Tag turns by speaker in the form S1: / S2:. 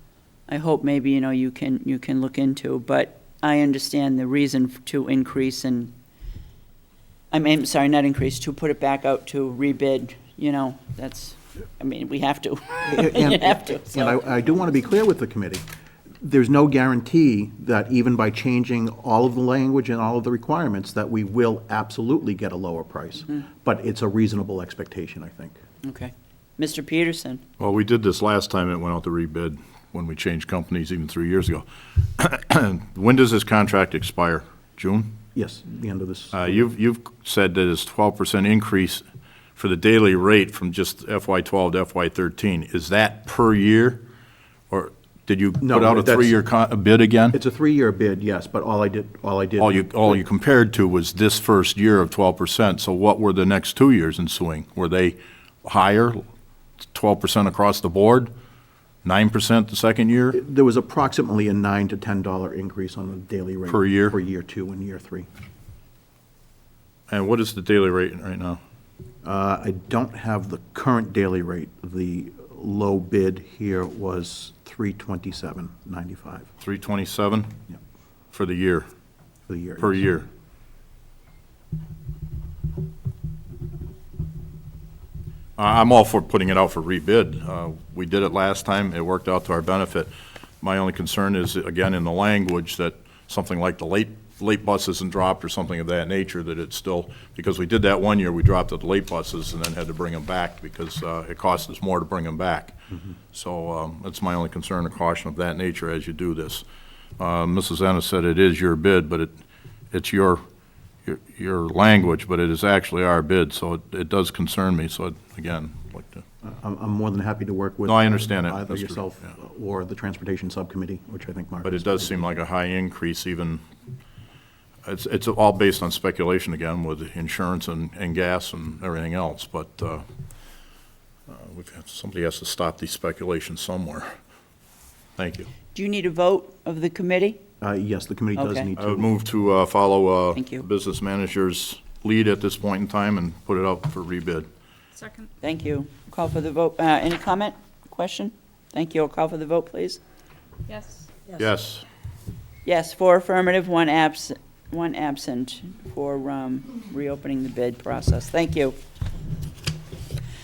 S1: I hope maybe, you know, you can, you can look into, but I understand the reason to increase and, I mean, sorry, not increase, to put it back out to rebid, you know, that's, I mean, we have to. You
S2: And-
S1: have to,
S2: And
S1: so.
S2: I, I do want to be clear with the committee, there's no guarantee that even by changing all of the language and all of the requirements, that we will absolutely get a lower price.
S1: Mm-hmm.
S2: But it's a reasonable expectation, I think.
S1: Okay. Mr. Peterson,
S3: Well, we did this last time it went out to rebid, when we changed companies even three years ago. When does this contract expire? June?
S2: Yes, the end of this,
S3: Uh, You've, you've said that it's 12% increase for the daily rate from just FY12 to FY13. Is that per year? Or did you
S2: No,
S3: put out a
S2: that's-
S3: three-year con- bid again?
S2: it's a three-year bid, yes, but all I did, all I did.
S3: All you, oh. all you compared to was this first year of 12%, so what were the next two years ensuing? Were they higher, 12% across the board, 9% the second year?
S2: There was approximately a nine to ten dollar increase on the daily rate.
S3: Per year?
S2: For year two and year three.
S3: And what is the daily rate right now?
S2: Uh, I don't have the current daily rate, the low bid here was three twenty-seven ninety-five
S3: 327
S2: Yep.
S3: for the year,
S2: for the year.
S3: per year. I- I'm all for putting it out for rebid. Uh, We did it last time, it worked out to our benefit. My only concern is, again, in the language, that something like the late, late bus isn't dropped or something of that nature, that it's still, because we did that one year, we dropped the late buses and then had to bring them back because uh, it cost us more to bring them back. So um, that's my only concern and caution of that nature as you do this. Uh, Mrs. Ennis said it is your bid, but it, it's your, your- your language, but it is actually our bid, so it- it does concern me, so I'd, again, like to,
S2: I'm, I'm more than happy to work with.
S3: No, I understand that,
S2: Either
S3: Mr.
S2: yourself
S3: Yeah.
S2: or the Transportation Subcommittee, which I think Mark.
S3: but it does seem like a high increase even, it's, it's all based on speculation again with insurance and, and gas and everything else, but uh, uh, we've, somebody has to stop these speculations somewhere. Thank you.
S1: do you need a vote of the committee?
S2: Uh, yes, the committee does
S1: Okay.
S2: need
S3: I would
S2: to.
S3: move to uh, follow uh,
S1: Thank you.
S3: business manager's lead at this point in time and put it out for rebid.
S4: Second.
S1: Thank you. Call for the vote. Uh, any comment, question? Thank you. I'll call for the vote, please.
S4: Yes.
S3: Yes,
S1: Yes, four affirmative, one abs, one absent for um, reopening the bid process. Thank you.